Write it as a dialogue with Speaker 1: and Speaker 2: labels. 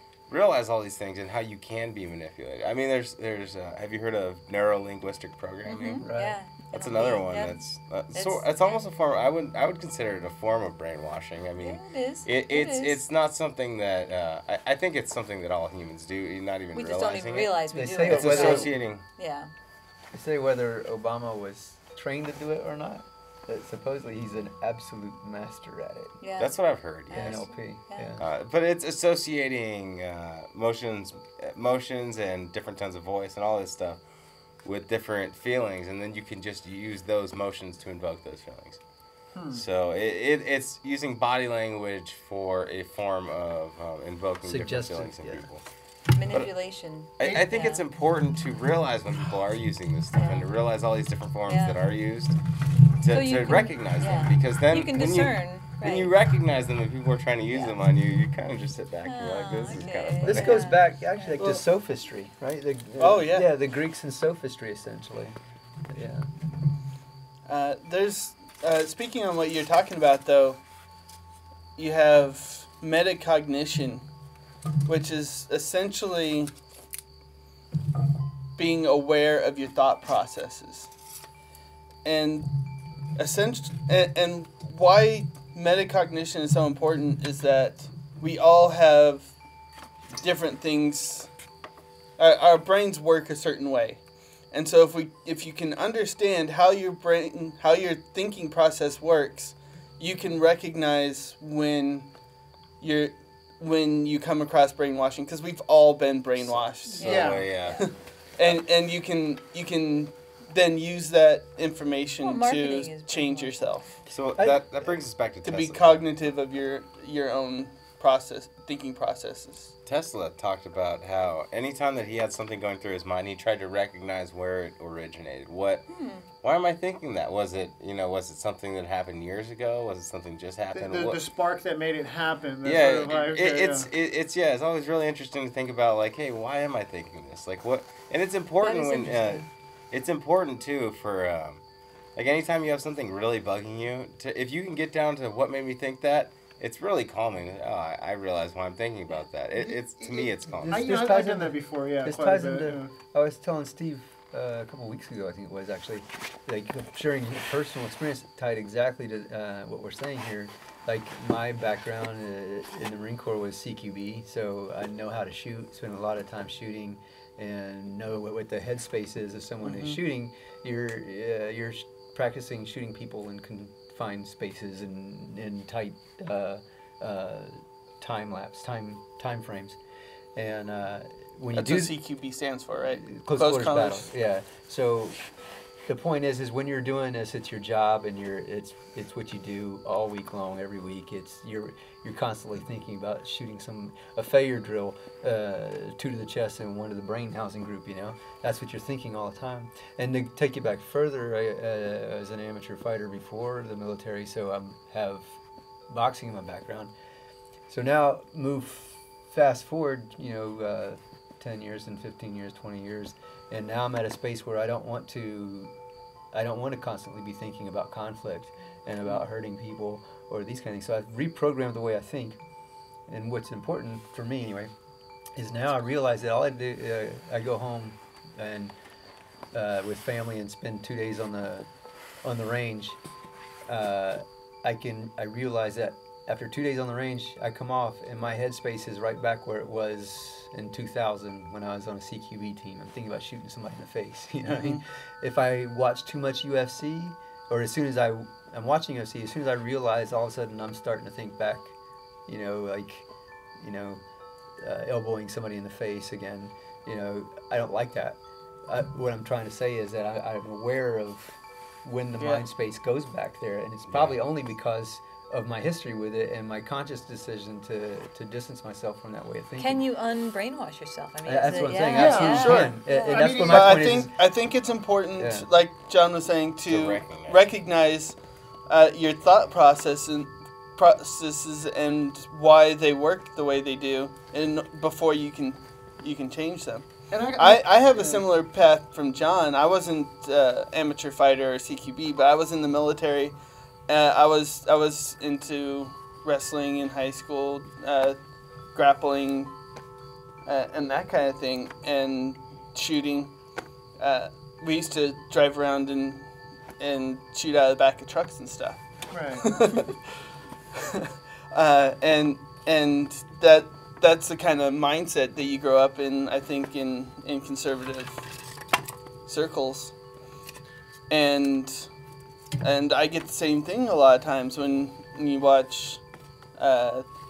Speaker 1: realize all these things and how you can be manipulated. I mean, there's there's uh, have you heard of neuro linguistic programming?
Speaker 2: Mhm,
Speaker 3: Right.
Speaker 2: Yeah.
Speaker 1: That's
Speaker 2: NLP,
Speaker 1: another one.
Speaker 2: yeah.
Speaker 1: That's uh, so.
Speaker 2: It's-
Speaker 1: It's almost a form. I would I would consider it a form of brainwashing. I mean,
Speaker 2: Yeah, it is.
Speaker 1: it, it's
Speaker 2: is.
Speaker 1: it's not something that uh, I, I think it's something that all humans do. Not even
Speaker 2: We just
Speaker 1: realizing
Speaker 2: don't even
Speaker 1: it.
Speaker 2: realize we
Speaker 3: They
Speaker 2: do
Speaker 3: say
Speaker 2: it.
Speaker 1: It's
Speaker 3: whether-
Speaker 1: associating.
Speaker 2: Yeah.
Speaker 3: They say whether Obama was trained to do it or not. That supposedly he's an absolute master at it.
Speaker 2: Yeah.
Speaker 1: That's what I've heard.
Speaker 2: Yeah.
Speaker 1: Yes.
Speaker 3: NLP.
Speaker 2: Yeah.
Speaker 3: Yeah.
Speaker 1: Uh, but it's associating uh, motions, motions, and different tones of voice and all this stuff with different feelings, and then you can just use those motions to invoke those feelings.
Speaker 4: Hmm.
Speaker 1: So it, it, it's using body language for a form of uh, invoking
Speaker 3: Suggestive,
Speaker 1: different feelings in
Speaker 3: yeah.
Speaker 1: people.
Speaker 2: Manipulation.
Speaker 1: I, I think it's important to realize when people are using this stuff and to realize all these different forms
Speaker 2: Yeah.
Speaker 1: that are used to,
Speaker 2: So
Speaker 1: to
Speaker 2: can-
Speaker 1: recognize
Speaker 2: yeah.
Speaker 1: them because then
Speaker 2: you can
Speaker 1: when
Speaker 2: discern.
Speaker 1: when
Speaker 2: right.
Speaker 1: you recognize them and people are trying to use
Speaker 2: Yeah.
Speaker 1: them on you, you kind of just sit back and you're like, this is kind of funny.
Speaker 3: This goes back actually like
Speaker 5: Well-
Speaker 3: to sophistry, right? The, the-
Speaker 5: Oh, yeah.
Speaker 3: Yeah, the Greeks and sophistry essentially. Yeah.
Speaker 5: Uh, there's uh, speaking on what you're talking about though. You have metacognition, which is essentially being aware of your thought processes. And essentially, and, and why metacognition is so important is that we all have different things. Our, our brains work a certain way, and so if we if you can understand how your brain how your thinking process works, you can recognize when you're when you come across brainwashing because we've all been brainwashed
Speaker 4: Yeah.
Speaker 1: yeah.
Speaker 5: and and you can you can then use that information
Speaker 2: Well,
Speaker 5: to change
Speaker 2: brainwashing.
Speaker 5: yourself
Speaker 1: So
Speaker 3: I-
Speaker 1: that, that brings us back to
Speaker 5: to
Speaker 1: Tesla.
Speaker 5: be cognitive of your your own process thinking processes
Speaker 1: Tesla talked about how anytime that he had something going through his mind, he tried to recognize where it originated. What?
Speaker 2: Hmm.
Speaker 1: Why am I thinking that? Was it you know was it something that happened years ago? Was it something just happened?
Speaker 4: the,
Speaker 1: What-
Speaker 4: the spark that made it happen.
Speaker 1: yeah,
Speaker 4: sort of like,
Speaker 1: it,
Speaker 4: okay,
Speaker 1: it's It, it's yeah, it's always really interesting to think about like, hey, why am I thinking this? Like what? And it's important when uh,
Speaker 2: interesting.
Speaker 1: It's important too for um, like anytime you have something really bugging you. To if you can get down to what made me think that, it's really calming. Oh, I, I realize why I'm thinking about that. It, it's to me, it's calming.
Speaker 3: This, this
Speaker 4: I, have
Speaker 3: ties
Speaker 4: I've done that before. Yeah,
Speaker 3: this ties
Speaker 4: bit,
Speaker 3: into-
Speaker 4: yeah.
Speaker 3: I was telling Steve uh, a couple weeks ago, I think it was actually, like sharing personal experience tied exactly to uh, what we're saying here. Like my background uh, in the Marine Corps was CQB, so I know how to shoot. Spend a lot of time shooting, and know what, what the headspace is of someone is shooting. You're uh, you're sh- practicing shooting people in confined spaces and in tight uh, uh, time lapse time time frames, and uh, when
Speaker 5: that's
Speaker 3: you
Speaker 5: what
Speaker 3: do
Speaker 5: cqb stands for right
Speaker 3: close,
Speaker 5: Close
Speaker 3: quarters
Speaker 5: quarters.
Speaker 3: battle. Yeah. So the point is, is when you're doing this, it's your job, and you're it's it's what you do all week long, every week. It's you're you're constantly thinking about shooting some a failure drill, uh, two to the chest and one to the brain housing group. You know, that's what you're thinking all the time. And to take you back further, I uh, was an amateur fighter before the military, so I have boxing in my background. So now move fast forward, you know, uh, 10 years and 15 years, 20 years, and now I'm at a space where I don't want to, I don't want to constantly be thinking about conflict and about hurting people or these kind of things. So I've reprogrammed the way I think, and what's important for me anyway, is now I realize that all I do, uh, I go home and uh, with family and spend two days on the on the range. Uh, I can I realize that after two days on the range, I come off and my headspace is right back where it was in 2000 when I was on a CQB team. I'm thinking about shooting somebody in the face. You know what I mean? If I watch too much UFC, or as soon as I I'm watching UFC, as soon as I realize all of a sudden I'm starting to think back, you know, like, you know, uh, elbowing somebody in the face again. You know, I don't like that. I, what I'm trying to say is that I, I'm aware of when the
Speaker 5: Yeah.
Speaker 3: mind space goes back there, and it's probably only because of my history with it and my conscious decision to, to distance myself from that way of thinking.
Speaker 2: Can you unbrainwash yourself? I mean,
Speaker 3: that's
Speaker 2: it-
Speaker 3: what I'm saying.
Speaker 2: yeah,
Speaker 3: Absolutely
Speaker 5: yeah.
Speaker 3: can.
Speaker 5: Sure.
Speaker 3: And,
Speaker 2: Yeah.
Speaker 3: and
Speaker 4: I mean,
Speaker 3: what
Speaker 5: but
Speaker 3: my
Speaker 5: I think
Speaker 3: is.
Speaker 5: I think it's important,
Speaker 3: Yeah.
Speaker 5: like John was saying, to,
Speaker 1: To recognize.
Speaker 5: recognize uh, your thought process and processes and why they work the way they do, and before you can you can change them.
Speaker 4: And I,
Speaker 5: I, I have a similar path from John. I wasn't uh, amateur fighter or CQB, but I was in the military. Uh, I was I was into wrestling in high school, uh, grappling, uh, and that kind of thing, and shooting. Uh, we used to drive around and and shoot out of the back of trucks and stuff.
Speaker 4: right.
Speaker 5: uh, and and that that's the kind of mindset that you grow up in. I think in in conservative circles, and and I get the same thing a lot of times when, you watch uh,